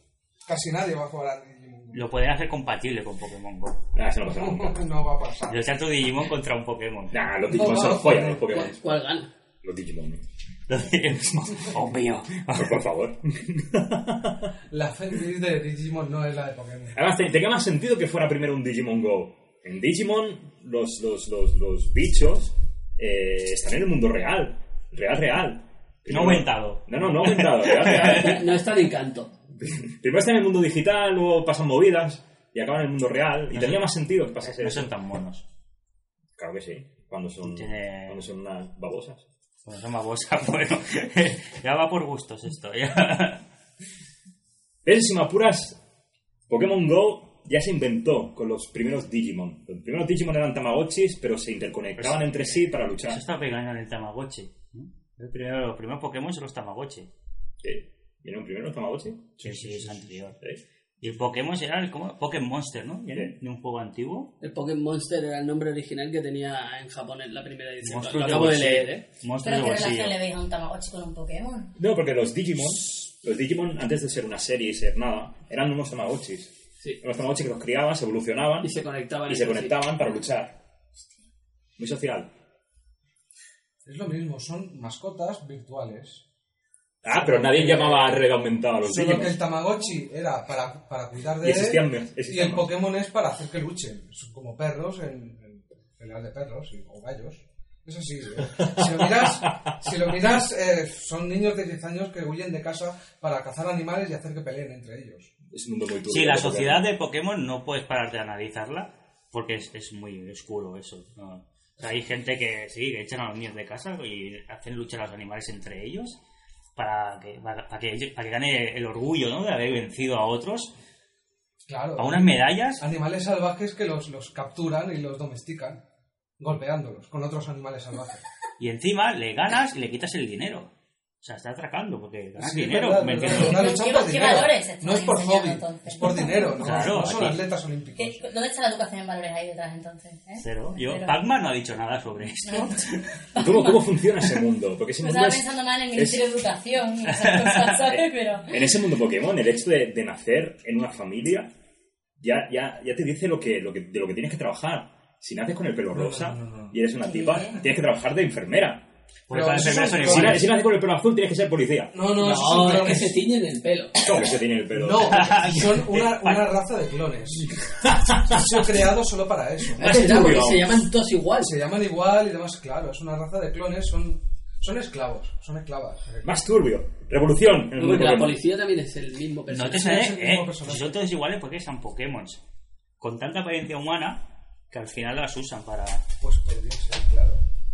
casi nadie va a jugar a Digimon Go. Lo pueden hacer compatible con Pokémon GO. Nah, eso no pasa nunca. No va a pasar. Yo chato Digimon contra un Pokémon. Nah, los Digimon son los follas, los Pokémon. ¿Cuál- ¿Cuál gana? Los Digimon. eh. Los Digimon. Obvio. Por, por favor. La fanbase de Digimon no es la de Pokémon. Además, te- tenía más sentido que fuera primero un Digimon Go. En Digimon, los, los, los, los bichos eh, están en el mundo real. Real, real. No aumentado. No, no, no aumentado. Real, real. No está de encanto. Primero están en el mundo digital, luego pasan movidas y acaban en el mundo real. Y No tenía sé. más sentido que pasase No eso. son tan monos. Claro que sí. Cuando son, Tiene- cuando son unas babosas. Bueno, son babosas, bueno. ya va por gustos esto. ya. ¿Ves? Si me apuras, Pokémon Go ya se inventó con los primeros Digimon. Los primeros Digimon eran Tamagotchis, pero se interconectaban entre sí para luchar. Pues Eso está pegando en el Tamagotchi. El primero, los primeros Pokémon son los Tamagotchi. ¿Eh? ¿Vinieron primero los Tamagotchi? Sí, sí, es anterior. ¿Eh? Y el Pokémon era el ¿cómo? Pokémon Monster, ¿no? Era De un juego antiguo. El Pokémon Monster era el nombre original que tenía en Japón en la primera edición. Monstruos Lo de acabo de bolsillo. leer, ¿eh? Monstruos Pero de ¿qué relación le bolsillo. veis a un Tamagotchi con un Pokémon? No, porque los Digimon, los Digimon antes de ser una serie y ser nada, eran unos Tamagotchis. Sí. Eran Unos Tamagotchis que los criaban, se evolucionaban Y se conectaban. y se entre sí. conectaban para luchar. Muy social. Es lo mismo, son mascotas virtuales. Ah, pero nadie llamaba a red aumentada a los Solo Digimon. que el Tamagotchi era para, para cuidar Y de existían- él. y existían el más. Pokémon es para hacer que luchen. Son como perros en, en peleas de perros y- o gallos. Eso sí, si lo miras, si lo miras eh, son niños de 10 años que huyen de casa para cazar animales y hacer que peleen entre ellos. Es un mundo muy turbio. Sí, la porque- sociedad de Pokémon no puedes parar de analizarla porque es, es muy oscuro eso. ¿no? O sea, hay gente que sí, que echan a los niños de casa y hacen luchar a los animales entre ellos para que, para, para que, ellos- para que gane el orgullo ¿no? de haber vencido a otros, Claro. a unas medallas. Animales salvajes que los, los capturan y los domestican, golpeándolos con otros animales salvajes. Y encima le ganas y le quitas el dinero. O sea, está atracando porque ganas Sí, es dinero. verdad, vendiendo. verdad, una Pero lucha ¿qué- por qué dinero. valores están No es por enseñando, hobby, entonces? es por dinero, no, Claro, no son aquí. atletas olímpicos. ¿Qué- ¿Dónde está la educación en valores ahí detrás entonces? eh? Cero. Yo, Cero. Pac-Man no ha dicho nada sobre esto. No. ¿Cómo, cómo funciona ese mundo? Porque ese Yo mundo Pues estaba es- pensando más en el es- Ministerio de Educación y esas cosas, ¿sabes? Pero... En ese mundo Pokémon, el hecho de, de nacer en una familia ya, ya, ya te dice lo que, lo que, de lo que tienes que trabajar. Si naces con el pelo rosa y eres una Sí. tipa, tienes que trabajar de enfermera. Porque Pero todas las eso enfermeras son Si, es- na- iguales. si naces con el pelo azul, tienes que ser policía. No, no, esos son No, es que clones. se tiñen el pelo. ¿Cómo que se tiene el pelo? No, son una, una raza de clones. Han sido creados solo para eso. Ah, sí, Será porque cuidado. se llaman todos igual. Se llaman igual y demás, claro, es una raza de clones, son, son esclavos, son esclavas. Más turbio. Revolución en el mundo No, porque la Pokémon. policía también es el mismo No personaje. te Sí, sale, es el mismo eh, personaje. si son todos iguales porque son Pokémon. Con tanta apariencia humana que al final las usan para. Pues podría ser, claro.